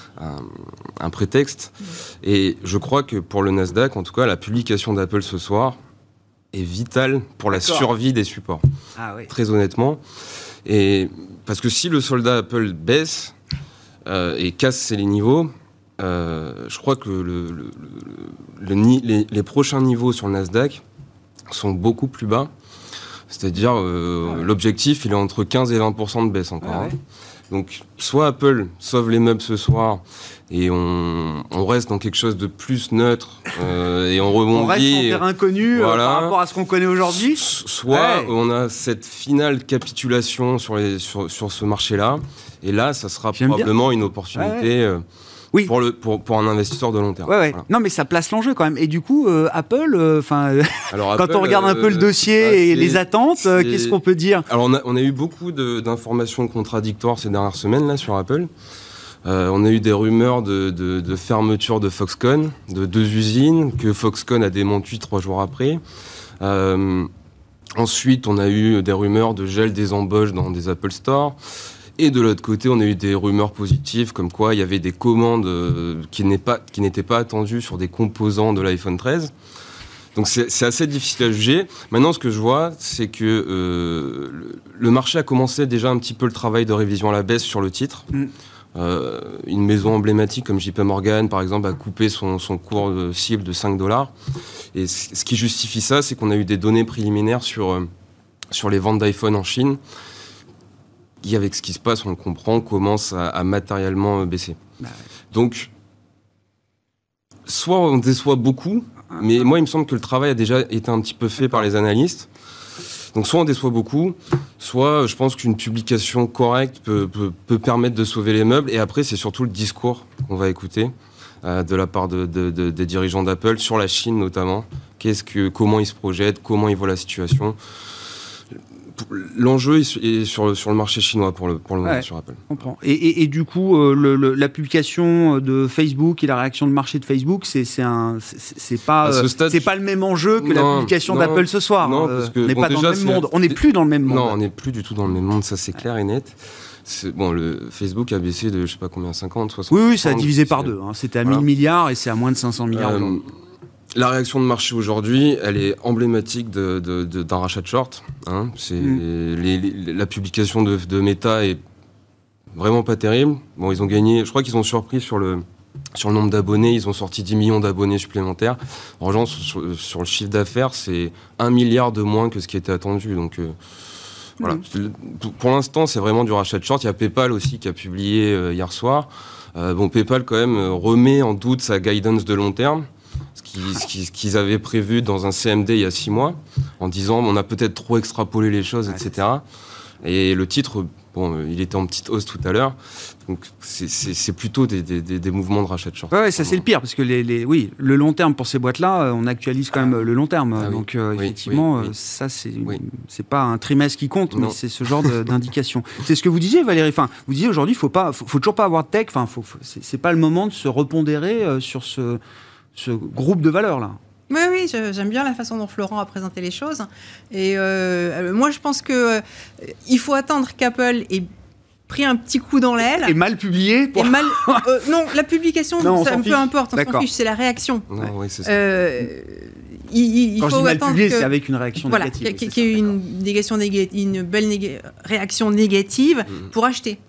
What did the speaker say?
un, prétexte. Et je crois que pour le Nasdaq, en tout cas, la publication d'Apple ce soir est vitale pour la survie des supports. Ah Très honnêtement. Et parce que si le soldat Apple baisse et casse les niveaux, je crois que le, les, les, prochains niveaux sur le Nasdaq sont beaucoup plus bas. C'est-à-dire, euh, l'objectif, il est entre 15 et 20% de baisse encore. Hein. Donc, soit Apple sauve les meubles ce soir et on, reste dans quelque chose de plus neutre euh, et on rebondit. On reste en terrain inconnu euh, par rapport à ce qu'on connaît aujourd'hui. Soit on a cette finale capitulation sur, les, sur, sur ce marché-là et là, ça sera probablement une opportunité oui. pour, le, pour, pour, un investisseur de long terme. Ouais, ouais. Non, mais ça place l'enjeu quand même. Et du coup, euh, Apple, euh, enfin, quand on regarde un peu le euh, dossier bah, et les attentes, qu'est-ce qu'on peut dire? Alors, on a, on a, eu beaucoup d'informations contradictoires ces dernières semaines là sur Apple. on a eu des rumeurs de, de, de, fermeture de Foxconn, de deux usines, que Foxconn a démenti trois jours après. ensuite, on a eu des rumeurs de gel des embauches dans des Apple Store. Et de l'autre côté, on a eu des rumeurs positives comme quoi il y avait des commandes euh, qui n'étaient pas, attendues sur des composants de l'iPhone 13. Donc c'est assez difficile à juger. Maintenant, ce que je vois, c'est que euh, le marché a commencé déjà un petit peu le travail de révision à la baisse sur le titre. Mm. Euh, une maison emblématique comme JP Morgan, par exemple, a coupé son, cours de cible de 5 dollars. Et ce qui justifie ça, c'est qu'on a eu des données préliminaires sur, sur les ventes d'iPhone en Chine qui, avec ce qui se passe, on le comprend, commence à, matériellement baisser. Bah Donc, soit on déçoit beaucoup, mais moi, il me semble que le travail a déjà été un petit peu fait par les analystes. Donc, soit on déçoit beaucoup, soit je pense qu'une publication correcte peut, permettre de sauver les meubles. Et après, c'est surtout le discours qu'on va écouter euh, de la part des dirigeants d'Apple sur la Chine notamment. Qu'est-ce que, comment ils se projettent, comment ils voient la situation l'enjeu est sur, sur le marché chinois pour le, pour le moment sur Apple. Et, et, du coup, euh, la publication de Facebook et la réaction de marché de Facebook, c'est c'est pas, euh, c'est pas le même enjeu que la publication d'Apple ce soir. Non, euh, on n'est pas dans le même monde. On n'est plus dans le même monde. Non, on n'est plus du tout dans le même monde. Ça, c'est clair et net. Bon, le Facebook a baissé de je sais pas combien, 50, 60. Oui, oui, ça a divisé par deux. Hein. C'était à 1000 milliards et c'est à moins de 500 milliards. La réaction de marché aujourd'hui, elle est emblématique d'un rachat de short. Hein. C'est mm. la publication de, Meta est vraiment pas terrible. Bon, ils ont gagné. Je crois qu'ils ont surpris sur le sur le nombre d'abonnés. Ils ont sorti 10 millions d'abonnés supplémentaires. En revanche, sur, le chiffre d'affaires, c'est 1 milliard de moins que ce qui était attendu. Donc euh, Voilà. Mhm. Pour- Pour l'instant, c'est vraiment du rachat de short. Il y a PayPal aussi qui a publié euh, hier soir. Euh, bon, PayPal quand même remet en doute sa guidance de long terme, qui- qu'ils avaient prévu dans un CMD il y a six mois, en disant on a peut-être trop extrapolé les choses, Ouais, etc. Et le titre, bon, il était en petite hausse tout à l'heure. Donc c'est- plutôt des, des- mouvements de rachat de short. Ouais, ouais, ça c'est le pire, parce que les, les- oui, le long terme pour ces boîtes-là, euh, on actualise quand même euh, le long terme. Ah oui. Donc euh, Oui, effectivement, oui, ça c'est c'est pas un trimestre qui compte, mais c'est ce genre d'indication. c'est ce que vous disiez, Valérie. Enfin, vous disiez aujourd'hui, faut pas, faut, faut toujours pas avoir de tech. Enfin, c'est c'est pas le moment de se repondérer euh, sur ce ce groupe de valeurs là. Oui, oui, je- j'aime bien la façon dont Florent a présenté les choses. Et euh, moi, je pense que euh, il faut attendre qu'Apple ait pris un petit coup dans l'aile. Et mal publié. pour- Et mal... euh, non, la publication, Non, ça peu importe, on s'en fiche, c'est la réaction. Non, oui, c'est ça. Euh, il, il- il Quand je faut dis mal attendre publié, que... c'est avec une réaction voilà, négative. qu'il y ait- c'est qu'il y ait ça, une, une belle néga- réaction négative Mhm. pour acheter.